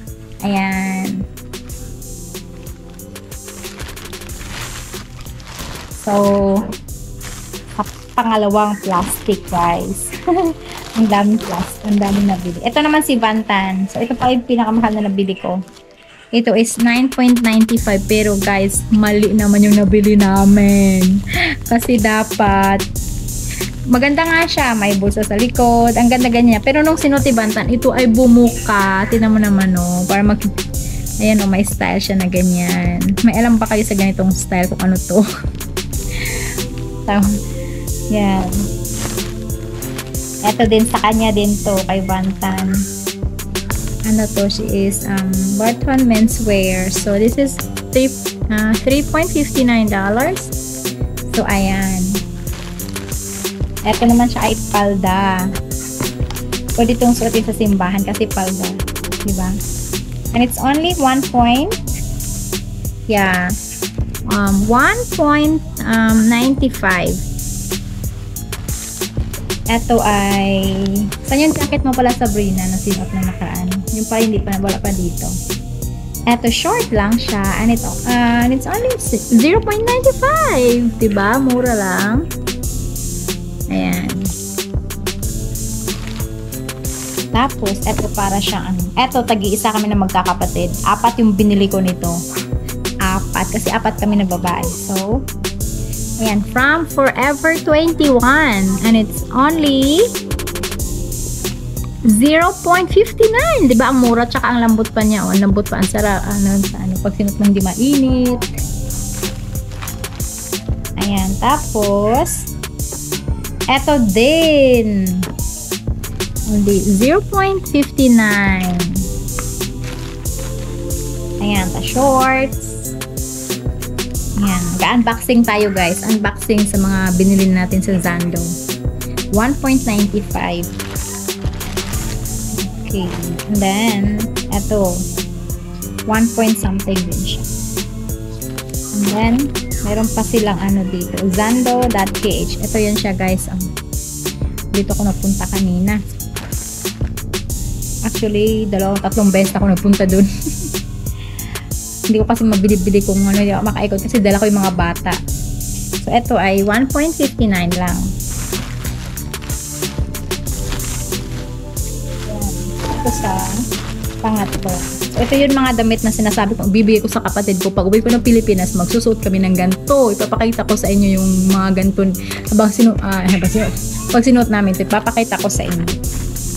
Ayan. So, pangalawang plastic guys. ang daming plastic, ang daming nabili. Ito naman si Vantan. So, ito pa yung pinakamahal na nabili ko. Ito is 9.95 pero guys, mali naman yung nabili namin. Kasi dapat maganda nga siya, may bulsa sa likod, ang ganda ganyan. Pero nung sinuti Vantan, ito ay bumuka. Tinan mo naman no, para mag Ayan o, may style siya na ganyan. May alam ba kayo sa ganitong style kung ano to? so, yan. Ito din sa kanya din to kay Bantan. To? She is um, Barton Menswear. So, this is uh, 3.59 dollars. So, ayan. Ito naman siya ay palda. Pwede itong suotin sa simbahan kasi palda. Diba? And it's only 1 point. Yeah. Um, 1.95. Ito ay... Saan yung jacket mo pala Sabrina na sinot na nakaraan? Yung pa hindi pa, wala pa dito. Ito, short lang siya. And, ito, uh, and it's only 0.95. Diba? Mura lang. Ayan. Tapos, ito para siyang ano. Ito, tagi-isa kami na magkakapatid. Apat yung binili ko nito. Apat. Kasi apat kami na babae. So, Ayan, from Forever 21. And it's only 0.59. Diba? Ang mura tsaka ang lambot pa niya. O, ang lambot pa. Ang sarap. Ano, ano, pag sinot lang di mainit. Ayan. Tapos, eto din. Only 0.59. Ayan, ta shorts. Ayan, ga-unboxing tayo guys. Unboxing sa mga binili natin sa Zando. 1.95. Okay. And then, eto. 1 point something din siya. And then, meron pa silang ano dito. Zando.kh. Ito yun siya guys. Um, dito ako napunta kanina. Actually, dalawang tatlong beses ako nagpunta dun. Hindi ko kasi mabili-bili kung ano yung makaikot kasi dala ko yung mga bata. So, ito ay 1.59 lang. Ito sa pangatlo. So, ito yung mga damit na sinasabi ko, bibigay ko sa kapatid ko. Pag uwi ko ng Pilipinas, magsusuot kami ng ganito. Ipapakita ko sa inyo yung mga ganito. Habang sinu uh, habang sinu pag sinuot namin, ipapakita ko sa inyo.